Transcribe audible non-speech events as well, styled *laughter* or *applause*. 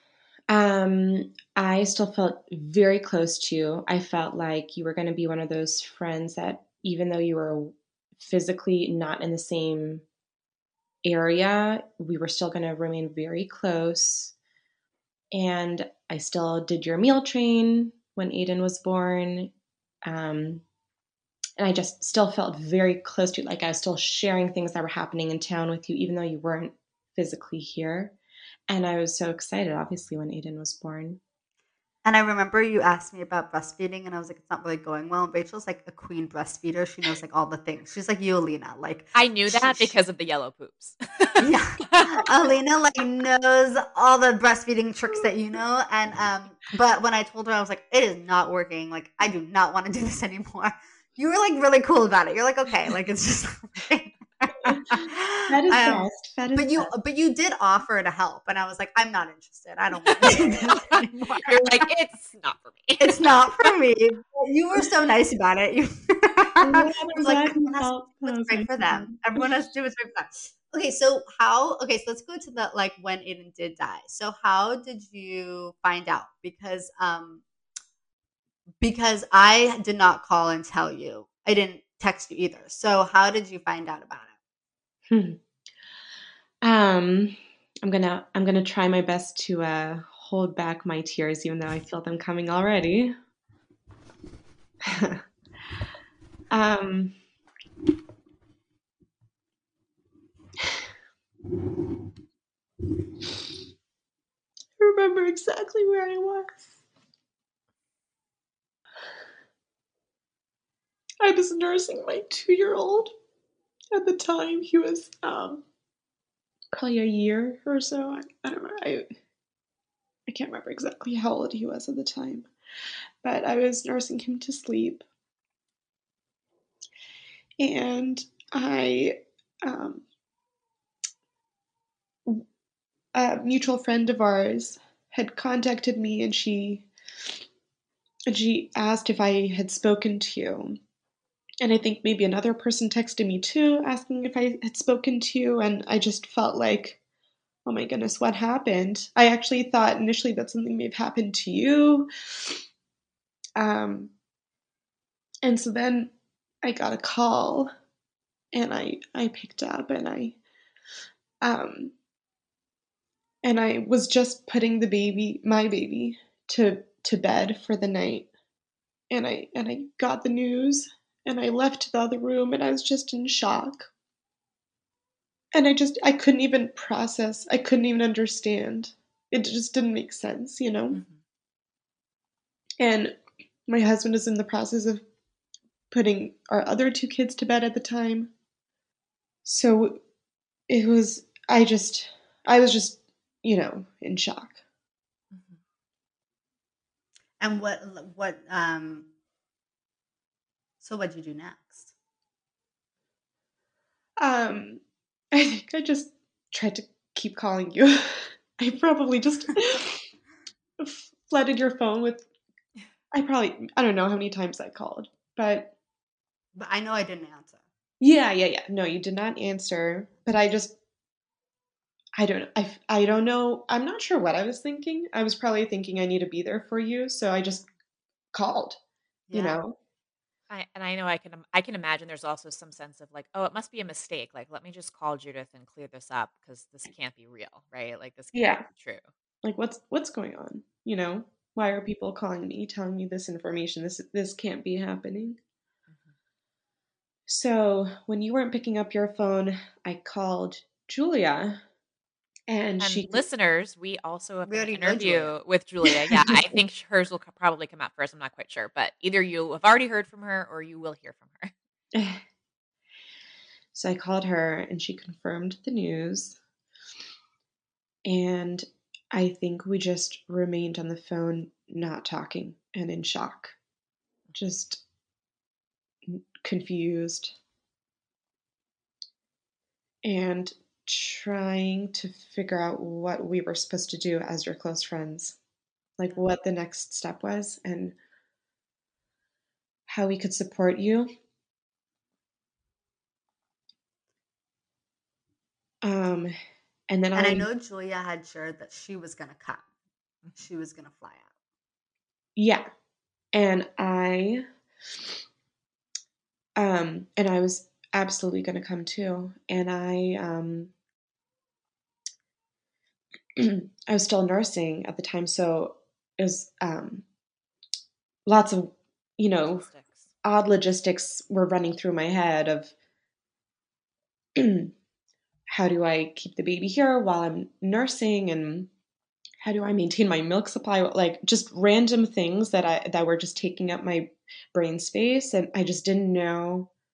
Um, I still felt very close to you. I felt like you were going to be one of those friends that, even though you were physically not in the same area, we were still going to remain very close. And I still did your meal train when Aiden was born. Um, and I just still felt very close to you. Like I was still sharing things that were happening in town with you, even though you weren't physically here. And I was so excited, obviously, when Aiden was born. And I remember you asked me about breastfeeding, and I was like, it's not really going well. And Rachel's like a queen breastfeeder. She knows like all the things. She's like you, Alina. Like I knew that she, because of the yellow poops. yeah, *laughs* Alina like knows all the breastfeeding tricks that you know. And um, but when I told her, I was like, it is not working. Like I do not want to do this *laughs* anymore. You were like really cool about it. You're like, okay, like it's just. That is um, best. That is but you, best. but you did offer to help, and I was like, I'm not interested. I don't *laughs* want to do this *laughs* anymore. You're like, it's not for me. It's not for me. *laughs* You were so nice about it. You was like, everyone has what's right for them. Everyone has to do what's right for them. Okay, so how? Okay, so let's go to the like when Aiden did die. So how did you find out? Because um, because I did not call and tell you. I didn't text you either. So how did you find out about it? Hmm. Um, I'm gonna I'm gonna try my best to uh, hold back my tears, even though I feel them coming already. *laughs* um, *sighs* I remember exactly where I was. I was nursing my two year old. At the time, he was um, probably a year or so. I, I don't know. I, I can't remember exactly how old he was at the time, but I was nursing him to sleep. And I, um, a mutual friend of ours had contacted me and she and she asked if I had spoken to you. And I think maybe another person texted me too, asking if I had spoken to you. And I just felt like, oh my goodness, what happened? I actually thought initially that something may have happened to you. Um, and so then I got a call and I, I picked up and I, um, and I was just putting the baby, my baby, to to bed for the night. And I and I got the news and I left the other room and I was just in shock. And I just I couldn't even process. I couldn't even understand. It just didn't make sense, you know. Mm-hmm. And my husband is in the process of putting our other two kids to bed at the time. So it was I just I was just, you know, in shock. And what what um so what did you do next? Um *laughs* I think I just tried to keep calling you. *laughs* I probably just *laughs* flooded your phone with I probably I don't know how many times I called, but but I know I didn't answer. Yeah, yeah, yeah. No, you did not answer, but I just I don't I I don't know. I'm not sure what I was thinking. I was probably thinking I need to be there for you, so I just called. Yeah. You know. I, and I know I can I can imagine there's also some sense of like, oh, it must be a mistake. Like, let me just call Judith and clear this up because this can't be real, right? Like this can't yeah. be true. Like what's what's going on? You know? Why are people calling me, telling me this information? This this can't be happening. Mm-hmm. So when you weren't picking up your phone, I called Julia and, and she listeners, we also have an interview Julia. with Julia. Yeah, I *laughs* think hers will probably come out first. I'm not quite sure, but either you have already heard from her or you will hear from her. *laughs* so I called her and she confirmed the news. And I think we just remained on the phone, not talking and in shock, just confused. And trying to figure out what we were supposed to do as your close friends, like what the next step was and how we could support you. Um, and then and I, I know Julia had shared that she was going to come. She was going to fly out. Yeah. And I um and I was absolutely going to come too. And I, um, *clears throat* I was still nursing at the time, so it was um, lots of, you know, logistics. odd logistics were running through my head of *clears throat* how do I keep the baby here while I'm nursing and how do I maintain my milk supply? Like just random things that I that were just taking up my brain space, and I just didn't know